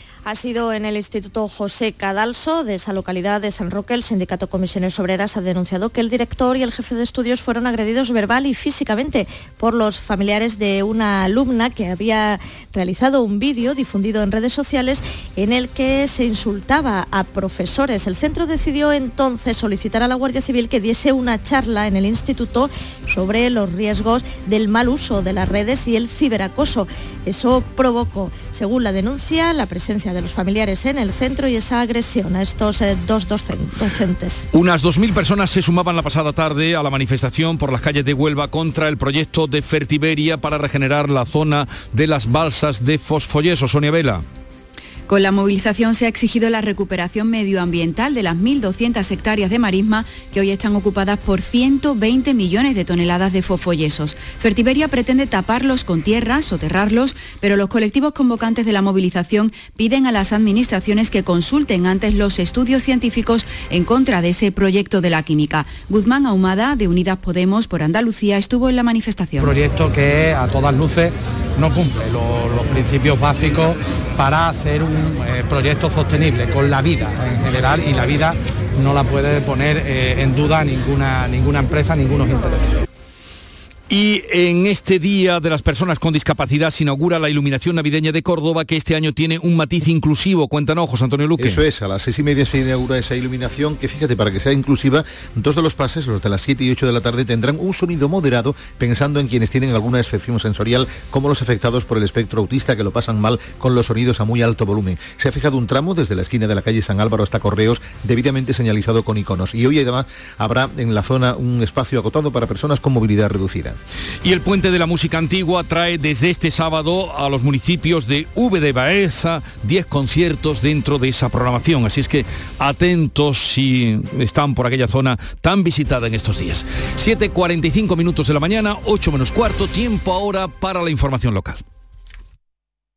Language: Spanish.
ha sido en el Instituto José Cadalso de esa localidad de San Roque. El sindicato Comisiones Obreras ha denunciado que el director y el jefe de estudios fueron agredidos verbal y físicamente por los familiares de una alumna que había realizado un vídeo difundido en redes sociales en el que se insultaba a profesores. El centro decidió entonces solicitar a la Guardia Civil que diese una charla en el instituto sobre los riesgos del mal uso de las redes y el ciberacoso. Eso provocó, según la denuncia, la presencia de los familiares en el centro y esa agresión a estos eh, dos docentes. Unas 2.000 personas se sumaban la pasada tarde a la manifestación por las calles de Huelva contra el proyecto de Fertiberia para regenerar la zona de las balsas de fosfoyeso. Sonia Vela. Con la movilización se ha exigido la recuperación medioambiental de las 1.200 hectáreas de marisma que hoy están ocupadas por 120 millones de toneladas de fosfoyesos. Fertiberia pretende taparlos con tierra, soterrarlos, pero los colectivos convocantes de la movilización piden a las administraciones que consulten antes los estudios científicos en contra de ese proyecto de la química. Guzmán Ahumada, de Unidas Podemos por Andalucía, estuvo en la manifestación. proyecto que a todas luces no cumple los principios básicos para hacer un eh, proyecto sostenible con la vida en general y la vida no la puede poner eh, en duda ninguna, ninguna empresa, ningunos intereses. Y en este Día de las Personas con Discapacidad se inaugura la iluminación navideña de Córdoba, que este año tiene un matiz inclusivo. Cuéntanos, José Antonio Luque. Eso es, a las seis y media se inaugura esa iluminación, que fíjate, para que sea inclusiva, dos de los pases, los de las 7 y 8 de la tarde, tendrán un sonido moderado, pensando en quienes tienen alguna excepción sensorial, como los afectados por el espectro autista, que lo pasan mal con los sonidos a muy alto volumen. Se ha fijado un tramo desde la esquina de la calle San Álvaro hasta Correos, debidamente señalizado con iconos. Y hoy además habrá en la zona un espacio acotado para personas con movilidad reducida. Y el Puente de la Música Antigua trae desde este sábado a los municipios de V de Baeza 10 conciertos dentro de esa programación. Así es que atentos si están por aquella zona tan visitada en estos días. 7.45 minutos de la mañana, 8 menos cuarto, tiempo ahora para la información local.